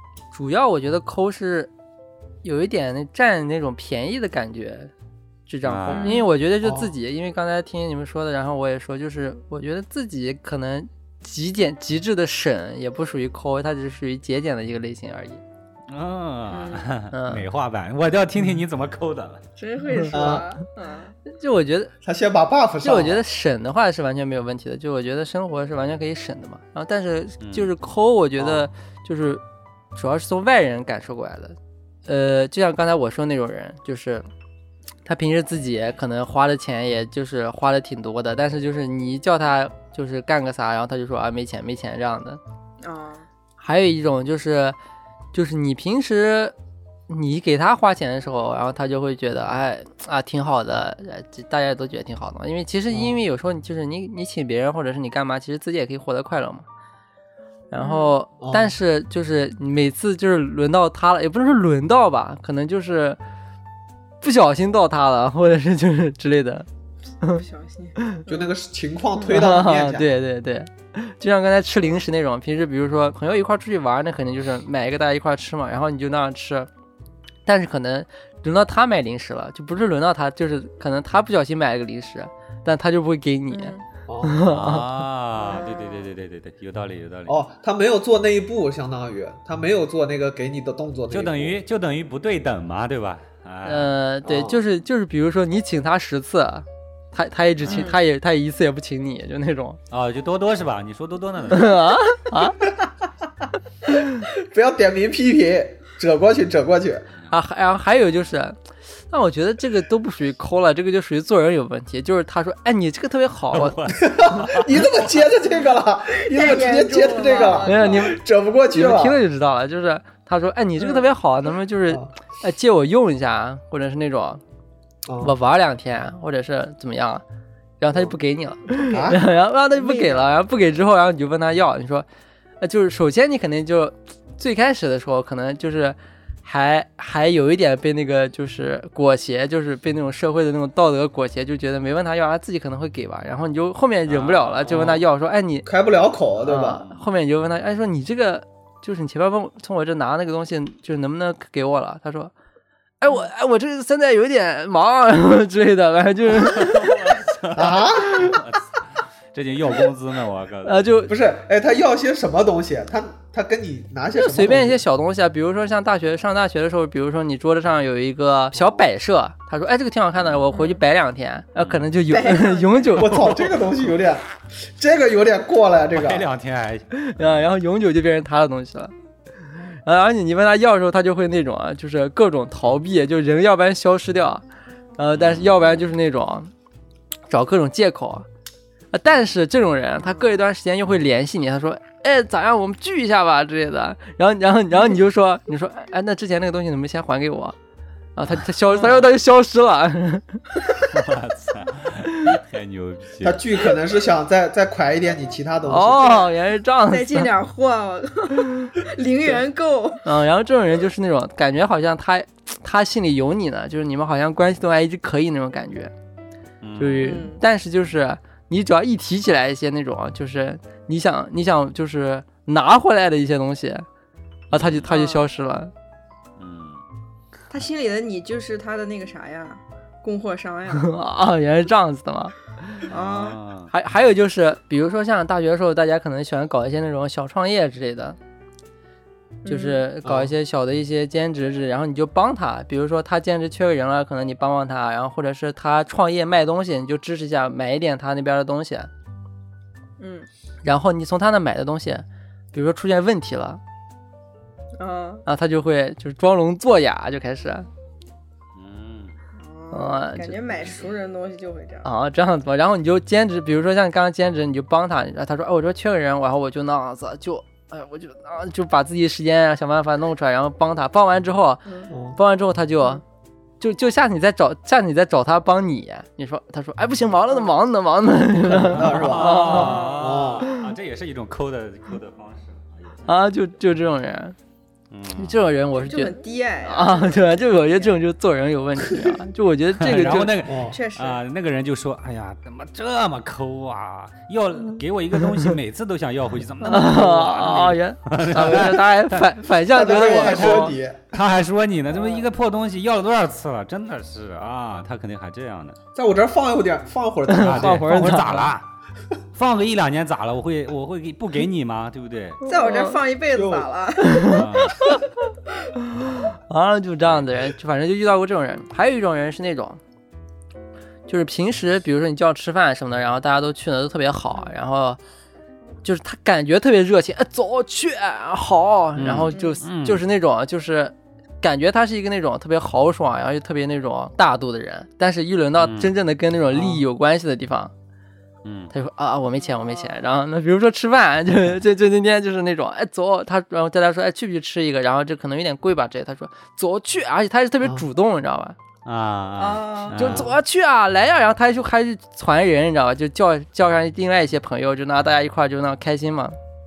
主要我觉得抠是有一点那占那种便宜的感觉，智障后，啊因为我觉得就自己，因为刚才听你们说的，然后我也说，就是我觉得自己可能极简极致的省也不属于抠，它只是属于节俭的一个类型而已。嗯啊，嗯 美化版，我都要听听你怎么抠的了。真会说啊，嗯就我觉得，他先把 buff 上了。就我觉得省的话是完全没有问题的，就我觉得生活是完全可以省的嘛。然后但是嗯就是抠，我觉哦得就是主要是从外人感受过来的。呃，就像刚才我说那种人，就是他平时自己可能花的钱也就是花的挺多的，但是就是你一叫他就是干个啥，然后他就说啊没钱没钱这样的。啊，还有一种就是，就是你平时你给他花钱的时候，然后他就会觉得，哎啊，挺好的，呃这大家也都觉得挺好的嘛。因为其实因为有时候你就是你你请别人或者是你干嘛，其实自己也可以获得快乐嘛。然后嗯，但是就是每次就是轮到他了，也不是说轮到吧，可能就是不小心到他了，或者是就是之类的。不小心，就那个情况推到你 面前，对对对，就像刚才吃零食那种，平时比如说朋友一块儿出去玩儿，那肯定就是买一个大家一块儿吃嘛，然后你就那样吃。但是可能轮到他买零食了，就不是轮到他，就是可能他不小心买了个零食，但他就不会给你。嗯哦啊，对对对对对对对，有道理有道理。哦，他没有做那一步，相当于他没有做那个给你的动作那一步，就等于就等于不对等嘛，对吧？啊，呃，对，哦就是就是，比如说你请他十次，他他也只请，嗯他也他也一次也不请你，就那种。哦，就多多是吧？你说多多呢？啊，不要点名批评，折过去折过去。啊，还然后还有就是，但我觉得这个都不属于抠了，这个就属于做人有问题。就是他说，哎，你这个特别好， 我你怎么接着这个了？你怎么直接接着这太严个重了没有你们折不过去你们了听。了就知道了。就是他说，哎，你这个特别好，能不能就是啊哎借我用一下啊，或者是那种我啊玩两天，或者是怎么样，啊然后他就不给你了，啊 然后然后他就不给了，然后不给之后，然后你就问他要，你说，呃，就是首先你肯定就最开始的时候可能就是。还还有一点被那个就是裹挟，就是被那种社会的那种道德裹挟，就觉得没问他要，他自己可能会给吧。然后你就后面忍不了了，就问他要，说哎你开不了口，对吧？啊后面你就问他，哎，说你这个就是你前面问我从我这拿那个东西，就是能不能给我了？他说，哎我哎我这现在有点忙 之类的，反正就是啊，这就要工资呢，我告诉你。呃就不是，哎，他要些什么东西？他他跟你拿些什就么？随便一些。小东西啊，比如说像大学上大学的时候，比如说你桌子上有一个小摆设，他说哎这个挺好看的，我回去摆两天，呃可能就永 永久我操，这个东西有点，这个有点过了呀，这这个两天还 啊，然后永久就变成他的东西了。啊，而且你问他要的时候，他就会那种啊，就是各种逃避，就人要不然消失掉，呃，但是要不然就是那种找各种借口。啊，但是这种人，他隔一段时间又会联系你，他说：“哎，咋样，我们聚一下吧之类的。”然后，然后，然后你就说：“你说，哎，那之前那个东西能不能先还给我？”啊，他他消，他说他就消失了。 我操， 太牛逼他了！剧可能是想再再快一点你其他东西。哦，原来是这样子。再进点货， 我零元购，嗯，然后这种人就是那种感觉，好像他他心里有你呢，就是你们好像关系都还一直可以那种感觉，就是，嗯但是就是你只要一提起来一些那种，就是你想你想就是拿回来的一些东西，啊，他就他就嗯消失了， 嗯，他心里的你就是他的那个啥呀，供货商呀，啊，原来是这样子的嘛。嗯啊，啊，还还有就是，比如说像大学的时候，大家可能喜欢搞一些那种小创业之类的，就是搞一些小的一些兼职之类，然后你就帮他，比如说他兼职缺个人了，可能你帮帮他，然后或者是他创业卖东西，你就支持一下，买一点他那边的东西，嗯然后你从他那买的东西，比如说出现问题了，啊啊，他就会就是装聋作哑，就开始，嗯，啊，啊感这觉买熟人东西就会这样。啊，这样子吧。然后你就兼职，比如说像刚刚兼职，你就帮他，然后他说，哦，我说缺个人，然后我就那样子就。哎，我就啊，就把自己时间啊想办法弄出来，然后帮他。帮完之后，啊嗯，嗯，帮完之后他就嗯就就下次你再找，下次你再找他帮你。你说，他说，哎，不行，忙了呢，忙呢，忙呢，那是吧？啊哦啊，这也是一种抠的抠的方式。 哎啊，就就这种人，嗯，这种人我是就觉得很低矮呀，啊，对，就我觉得这种就做人有问题啊，就我觉得这个 然后就那个哦，确实。啊、那个人就说：“哎呀，怎么这么抠啊？要给我一个东西，每次都想要回去，怎么那么抠啊，啊？”那个 原啊，原来他还反反向觉得我我还抠说你，他还说你呢，这么一个破东西要了多少次了？真的是啊，呃他肯定还这样 呢。在我这儿放一会儿，放一会儿再啊来对放会儿放会儿咋咋了？ 放个一两年咋了？我会我会给不给你吗？对不对？在我这儿放一辈子咋了？啊啊，就这样的哎人，就反正就遇到过这种人。还有一种人是那种，就是平时比如说你叫吃饭什么的，然后大家都去的都特别好，嗯然后就是他感觉特别热情，哎，走去好，然后就、嗯就是那种就是。感觉他是一个那种特别豪爽，然后又特别那种大度的人，但是一轮到嗯真正的跟那种利益有关系的地方，嗯，他就说啊啊，我没钱，我没钱。然后那比如说吃饭，就嗯就就那天就是那种，哎走，他然后大家说哎去不去吃一个，然后这可能有点贵吧之类，他说走去，而且他是特别啊主动，你知道吧？啊啊， 啊，就走啊去啊，来呀、然后他就还是传人，你知道吧？就叫叫上另外一些朋友，就那大家一块儿就那开心嘛。